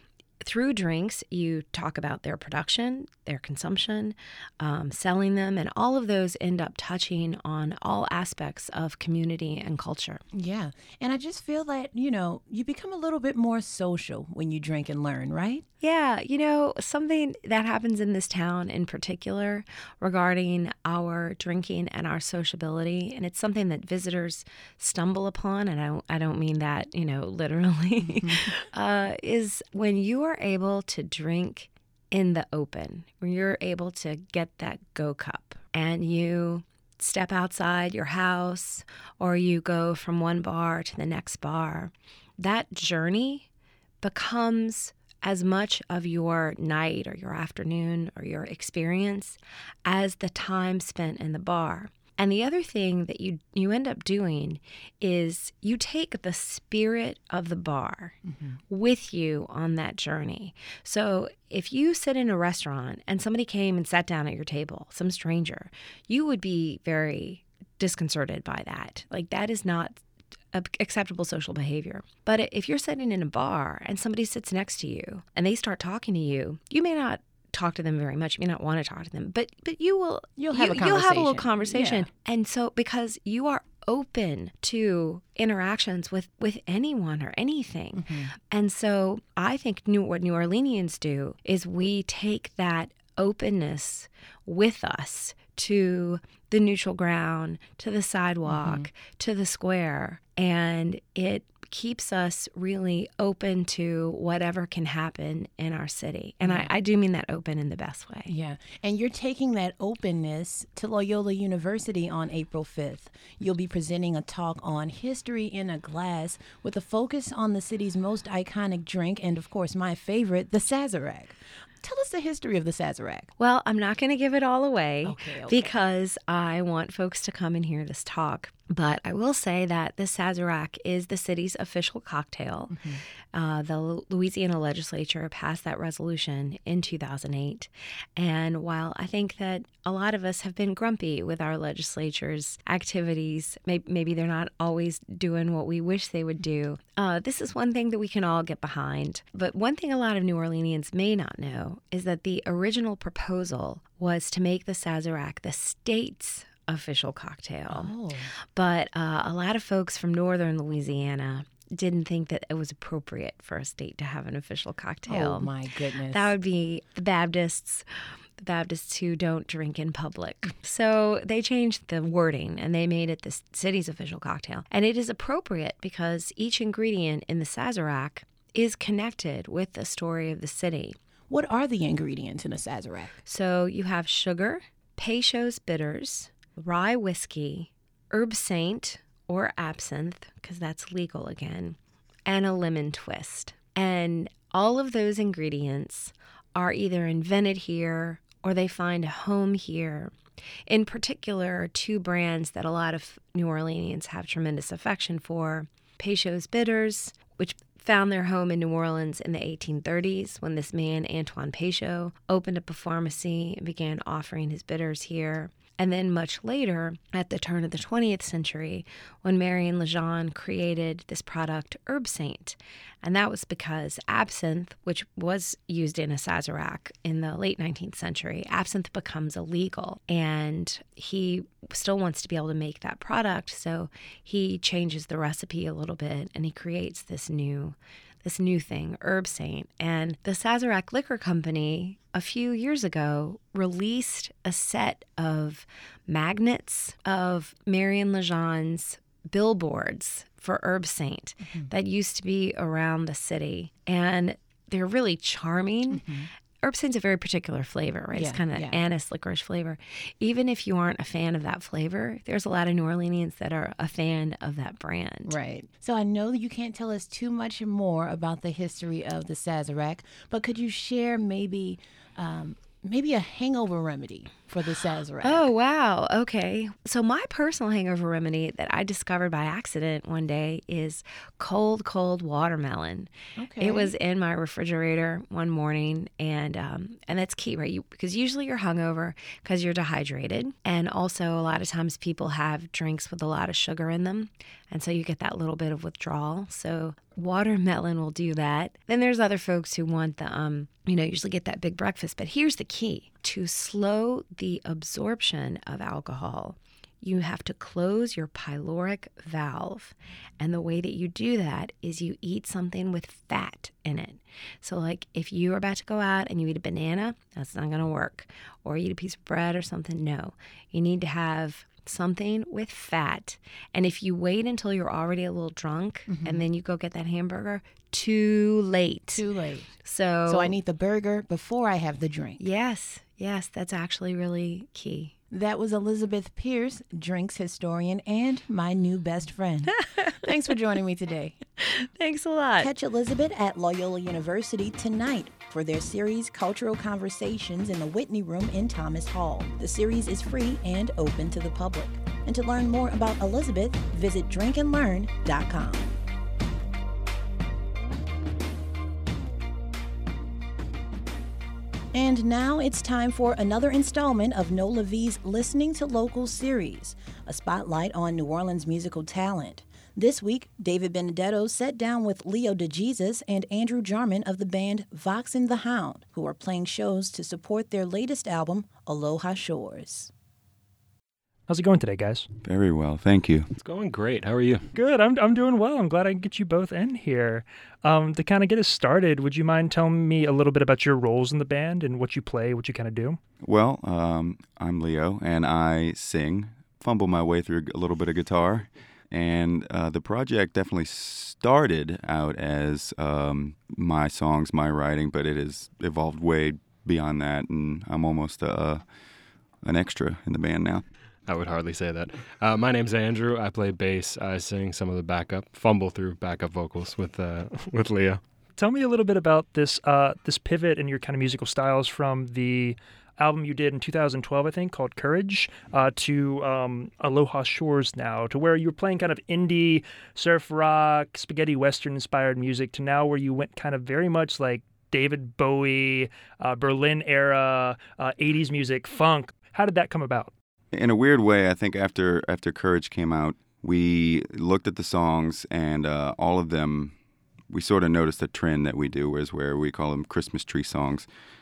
through drinks, you talk about their production, their consumption, um, selling them, and all of those end up touching on all aspects of community and culture. Yeah. And I just feel that, you know, you become a little bit more social when you drink and learn, right? Yeah, you know, something that happens in this town in particular regarding our drinking and our sociability, and it's something that visitors stumble upon, and I don't, I don't mean that, you know, literally, uh, is when you are able to drink in the open, when you're able to get that go cup and you step outside your house or you go from one bar to the next bar, that journey becomes as much of your night or your afternoon or your experience as the time spent in the bar. And the other thing that you you end up doing is you take the spirit of the bar mm-hmm. with you on that journey. So if you sit in a restaurant and somebody came and sat down at your table, some stranger, you would be very disconcerted by that. Like that is not acceptable social behavior. But if you're sitting in a bar and somebody sits next to you and they start talking to you, you may not talk to them very much. You may not want to talk to them, but but you will You'll have a conversation. you'll have a little conversation. conversation. And so because you are open to interactions with with anyone or anything. Mm-hmm. And so I think new what New Orleanians do is we take that openness with us to the neutral ground, to the sidewalk, mm-hmm. to the square, and it keeps us really open to whatever can happen in our city. And I, I do mean that open in the best way. Yeah. And you're taking that openness to Loyola University on April 5th. You'll be presenting a talk on history in a glass with a focus on the city's most iconic drink and, of course, my favorite, the Sazerac. Tell us the history of the Sazerac. Well, I'm not going to give it all away Okay, okay. because I want folks to come and hear this talk. But I will say that the Sazerac is the city's official cocktail. Mm-hmm. Uh, the Louisiana legislature passed that resolution in 2008. And while I think that a lot of us have been grumpy with our legislature's activities, maybe, maybe they're not always doing what we wish they would do, uh, this is one thing that we can all get behind. But one thing a lot of New Orleanians may not know is that the original proposal was to make the Sazerac the state's official cocktail. Oh. But uh, a lot of folks from northern Louisiana didn't think that it was appropriate for a state to have an official cocktail. Oh my goodness. That would be the Baptists, the Baptists who don't drink in public. So they changed the wording and they made it the city's official cocktail. And it is appropriate because each ingredient in the Sazerac is connected with the story of the city. What are the ingredients in a Sazerac? So you have sugar, Peychaud's bitters, rye whiskey, Herbsaint or absinthe, because that's legal again, and a lemon twist. And all of those ingredients are either invented here or they find a home here. In particular, two brands that a lot of New Orleanians have tremendous affection for Peychaud's Bitters, which found their home in New Orleans in the 1830s when this man, Antoine Peychaud, opened up a pharmacy and began offering his bitters here. And then much later, at the turn of the 20th century, when Marion Legendre created this product, Herbsaint. And that was because absinthe, which was used in a Sazerac in the late 19th century, absinthe becomes illegal. And he still wants to be able to make that product. So he changes the recipe a little bit and he creates this new this new thing, Herbsaint. And the Sazerac Liquor Company, a few years ago, released a set of magnets of Marion Legendre's billboards for Herbsaint mm-hmm. that used to be around the city. And they're really charming. Mm-hmm. Herbsaint's a very particular flavor, right? Yeah, it's kind of yeah. anise licorice flavor. Even if you aren't a fan of that flavor, there's a lot of New Orleanians that are a fan of that brand. Right. So I know that you can't tell us too much more about the history of the Sazerac, but could you share maybe um, maybe a hangover remedy for the Sazerac. Oh, wow. Okay. So, my personal hangover remedy that I discovered by accident one day is cold, cold watermelon. Okay. It was in my refrigerator one morning, and um, and that's key, right? You, because usually you're hungover because you're dehydrated, and also a lot of times people have drinks with a lot of sugar in them, and so you get that little bit of withdrawal. So, watermelon will do that. Then there's other folks who want the um, you know, usually get that big breakfast. But here's the key to slow the absorption of alcohol, you have to close your pyloric valve. And the way that you do that is you eat something with fat in it. So, like if you're about to go out and you eat a banana, that's not going to work. Or eat a piece of bread or something, no. You need to have something with fat. And if you wait until you're already a little drunk mm-hmm. and then you go get that hamburger, too late. Too late. So So I need the burger before I have the drink. Yes. Yes, that's actually really key. That was Elizabeth Pierce, drinks historian and my new best friend. Thanks for joining me today. Thanks a lot. Catch Elizabeth at Loyola University tonight for their series Cultural Conversations in the Whitney Room in Thomas Hall. The series is free and open to the public. And to learn more about Elizabeth, visit drinkandlearn.com. And now it's time for another installment of NolaVie's Listening to Local series, a spotlight on New Orleans musical talent. This week, David Benedetto sat down with Leo DeJesus and Andrew Jarman of the band Vox and the Hound, who are playing shows to support their latest album, Aloha Shores. How's it going today, guys? Very well, thank you. It's going great. How are you? Good. I'm, I'm doing well. I'm glad I can get you both in here. Um, to kind of get us started, would you mind telling me a little bit about your roles in the band and what you play, what you kind of do? Well, um, I'm Leo, and I sing, fumble my way through a little bit of guitar. And uh, the project definitely started out as um, my songs, my writing, but it has evolved way beyond that, and I'm almost uh, an extra in the band now. I would hardly say that. Uh, my name's Andrew. I play bass. I sing some of the backup, fumble through backup vocals with uh, with Leo. Tell me a little bit about this uh, this pivot in your kind of musical styles from the album you did in 2012, I think, called Courage, uh, to um, Aloha Shores now, to where you were playing kind of indie, surf rock, spaghetti western inspired music, to now where you went kind of very much like David Bowie, uh, Berlin era, 80s uh, music, funk. How did that come about? In a weird way, I think after after Courage came out, we looked at the songs and uh, all of them. We sort of noticed a trend that we do, is where we call them Christmas tree songs.